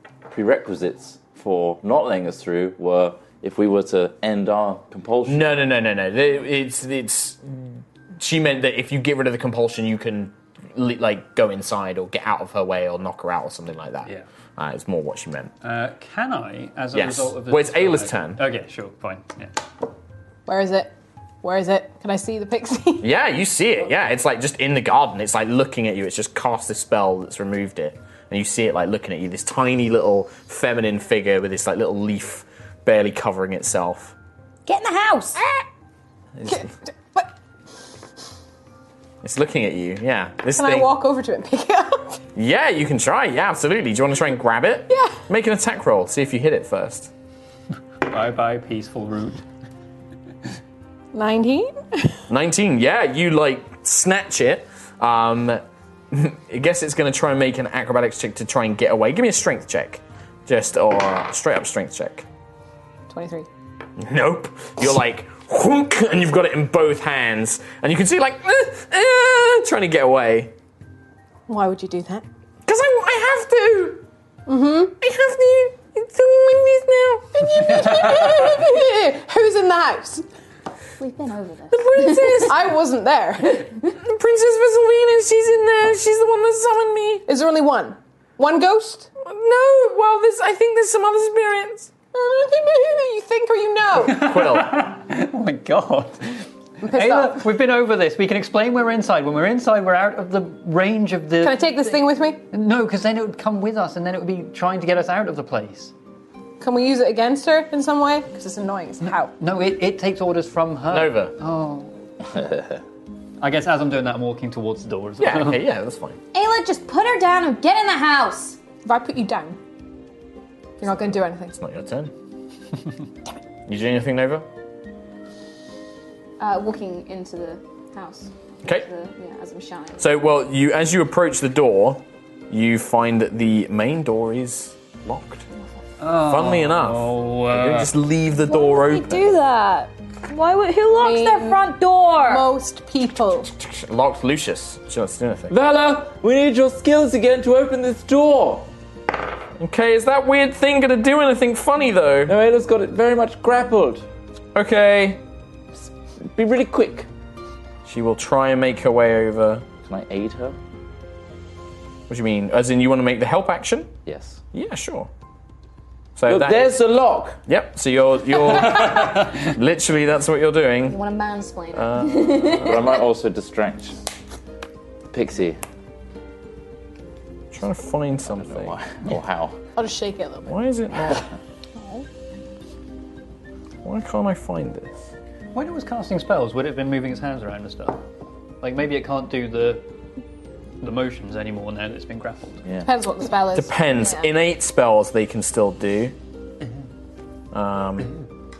prerequisites for not letting us through were if we were to end our compulsion. No, no, no, no, no. The- It's it's. She meant that if you get rid of the compulsion, you can li- like go inside or get out of her way or knock her out or something like that. Yeah. uh, it's more what she meant. Uh, can I, as a Yes. result of the Well, it's Ayla's dispel- turn. Okay, sure, fine. Yeah. Where is it? Where is it? Can I see the pixie? Yeah, you see it. Yeah, it's like just in the garden. It's like looking at you. It's just cast this spell that's removed it, and you see it like looking at you. This tiny little feminine figure with this like little leaf barely covering itself. Get in the house! But It's looking at you. Yeah. This can I thing. walk over to it and pick it up? Yeah, you can try. Yeah, absolutely. Do you want to try and grab it? Yeah. Make an attack roll. See if you hit it first. Bye bye, peaceful route. 19? 19. Yeah, you like snatch it. Um, I guess it's going to try and make an acrobatics check to try and get away. Give me a strength check. Just or straight up strength check. 23. Nope. You're like, whunk, and you've got it in both hands. And you can see, like, eh, eh, trying to get away. Why would you do that? Because I, I have to. Mm-hmm. I have to. It's doing this now. Who's in the house? We've been over this. the princess. I wasn't there. the princess Vasilina, she's in there. She's the one that summoned me. Is there only one? One ghost? No, well, this, I think there's some other spirits. you think or you know? Quill. Oh my god. I'm pissed Ayla, off. we've been over this. We can explain we're inside. When we're inside, we're out of the range of the. Can I take this thing with me? No, because then it would come with us, and then it would be trying to get us out of the place. Can we use it against her in some way? Because it's annoying as hell. No, it, it takes orders from her. Nova. I guess as I'm doing that, I'm walking towards the door as well. Yeah, okay, yeah, that's fine. Ayla, just put her down and get in the house! If I put you down, you're not going to do anything. It's not your turn. you doing anything, Nova? Uh, walking into the house. Okay. The- yeah, as I'm shouting. So, well, you as you approach the door, you find that the main door is locked. Funnily enough, Oh, you uh, just leave the door Why would open. they do that? Why would who locks their front door? Most people. Locked Lucius. She wants to do anything. Vala, we need your skills again to open this door. Okay, is that weird thing gonna do anything funny though? No, Ayla's got it very much grappled. Okay. Be really quick. She will try and make her way over. Can I aid her? What do you mean? As in, you want to make the help action? Yes. Yeah, sure. So Look, that- Oh, there's the lock. Yep. So you're you're literally that's what you're doing. Want to mansplain? Uh, But I might also distract Pixie. trying to find something. Why? Or how? I'll just shake it a little bit. Why is it not? Why can't I find this? When it was casting spells, would it have been moving its hands around and stuff? Like maybe it can't do the the motions anymore now that it's been grappled. Depends what the spell is. Depends. Innate spells they can still do. Um,